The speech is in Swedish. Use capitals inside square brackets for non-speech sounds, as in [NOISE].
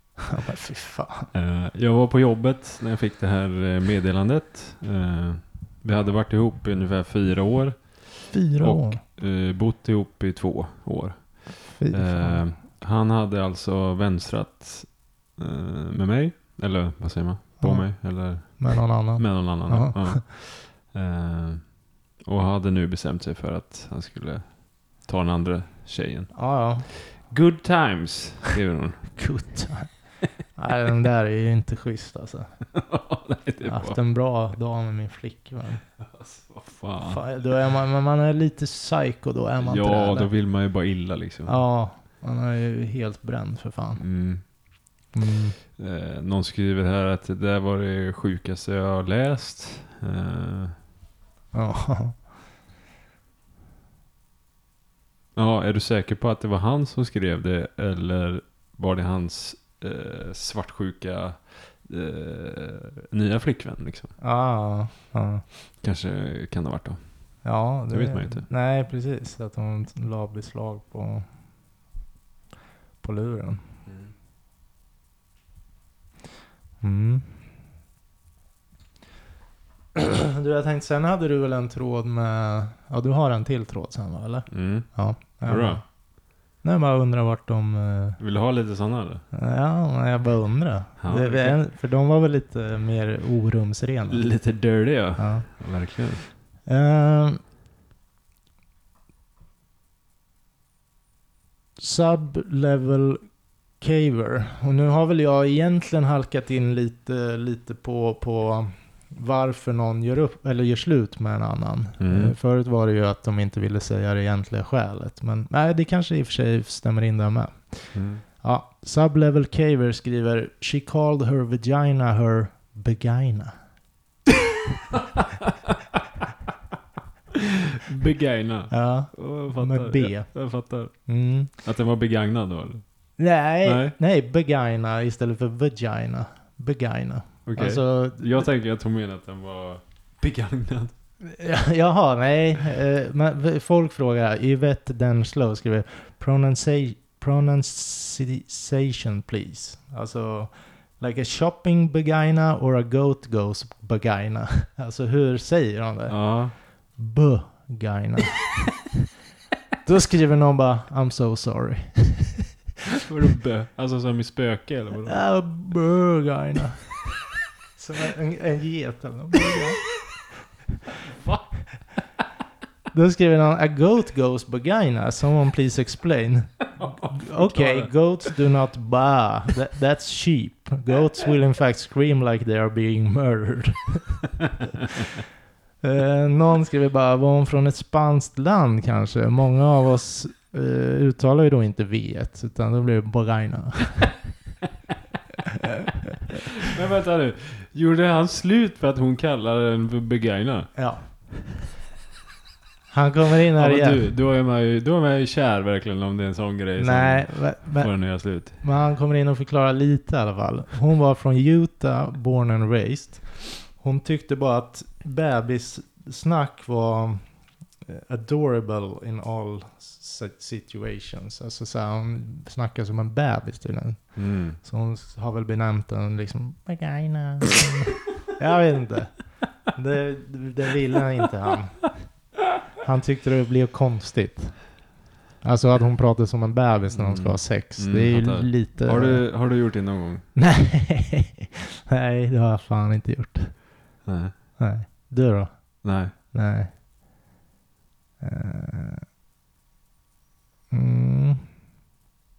Ja, men fy fan. Eh, Jag var på jobbet när jag fick det här eh, meddelandet. Eh, Vi hade varit ihop i ungefär fyra år. Fyra Och- år. eh, Bott ihop i två år. Fy fan. Eh, Han hade alltså vänstrat eh, med mig. Eller vad säger man? På Ja. mig? Eller Med någon annan. med någon annan. Ja. Ja. Eh, Och hade nu bestämt sig för att han skulle ta den andra tjejen. Ja, ja. Good times, skriver [LAUGHS] hon. Kutt. Nej, den där är ju inte schysst alltså. Nej, det Jag är har haft bra. en bra dag med min flickvän. Alltså, vad fan. Fan, då är man, men man är lite psycho då, är man inte det? Ja, eller? då vill man ju bara illa liksom. Ja, man är ju helt bränd för fan. Mm. Eh, någon skriver här att det där var det sjukaste jag har läst. Eh, Ja. [LAUGHS] ja, är du säker på att det var han som skrev det? Eller var det hans eh, svartsjuka eh, nya flickvän? Liksom? Ja, Ah, ja. Kanske kan det ha varit då. ja Det vet man ju inte. Nej, precis. Att hon la beslag på, på luren. Mm. [CLEARS THROAT] Du, jag tänkte, sen hade du väl en tråd med... Ja, du har en till tråd sen va, eller? Mm. Ja. Bra. Nej, jag bara undrar vart de... eh, Vill du ha lite sådana eller? Ja, nej, jag bara undrar. Ja, det, det är- För de var väl lite mer orumsrena? Lite dirty ja. Ja. Verkligen. Ehm. Sublevel Caver. Och nu har väl jag egentligen halkat in lite, lite på, på varför någon gör upp eller gör slut med en annan. Mm. Eh, Förut var det ju att de inte ville säga det egentliga skälet. Men nej, det kanske i och för sig stämmer in där med. Mm. Ja, Sublevel Caver skriver She called her vagina her begina. Begagna. Ja, Oh, jag fattar. Med B. Jag, jag fattar. mm. Att den var begagnad då eller? Nej, Nej. nej. begina istället för vagina. Begina. Okej. Alltså, Jag tänker att hon menar att den var begagnad. [LAUGHS] jaha, nej. eh, Men v- folk frågar, Yvette Denslow skriver "Pronunci- pronunciation please. Alltså, like a shopping begina or a goat goes begina. [LAUGHS] Alltså hur säger de det? Ja. [LAUGHS] Begina. Då skriver någon bara, I'm so sorry. Vadå bö? Alltså som i spöke eller vadå? Ja, Burgaina. [LAUGHS] Som en, en get eller något. [LAUGHS] Burgaina. Då skriver någon A goat goes Burgaina. Someone please [LAUGHS] explain. Okay, goats do not ba. That, that's sheep. Goats will in fact scream like they are being murdered. [LAUGHS] Eh, någon skriver bara, var hon från ett spanskt land kanske? Många av oss eh, uttalar ju då inte V1, utan då blir det Burgaina. Men vänta nu. Gjorde han slut för att hon kallar den för begagnad? Ja. Han kommer in Ja, här men igen. du, då är man ju, då är man ju kär verkligen om det är en sån grej Nej, men, som men, får en att göra slut. men han kommer in och förklarar lite i alla fall. Hon var från Utah, born and raised. Hon tyckte bara att bebissnack var eh, adorable in all si- situations. Alltså så här, hon snackar som en bebis tydligen. Mm. Så hon har väl benämnt den liksom vagina. [LAUGHS] Jag vet inte. Det, det ville inte han. Han tyckte det blev konstigt. Alltså att hon pratar som en bebis när hon ska ha sex. Mm, det är ju fattar. lite... Har, du, har du gjort det någon gång? [LAUGHS] Nej. Nej, det har jag fan inte gjort. Nej. Nej. Du då? Nej. Nej. Eh. Mm.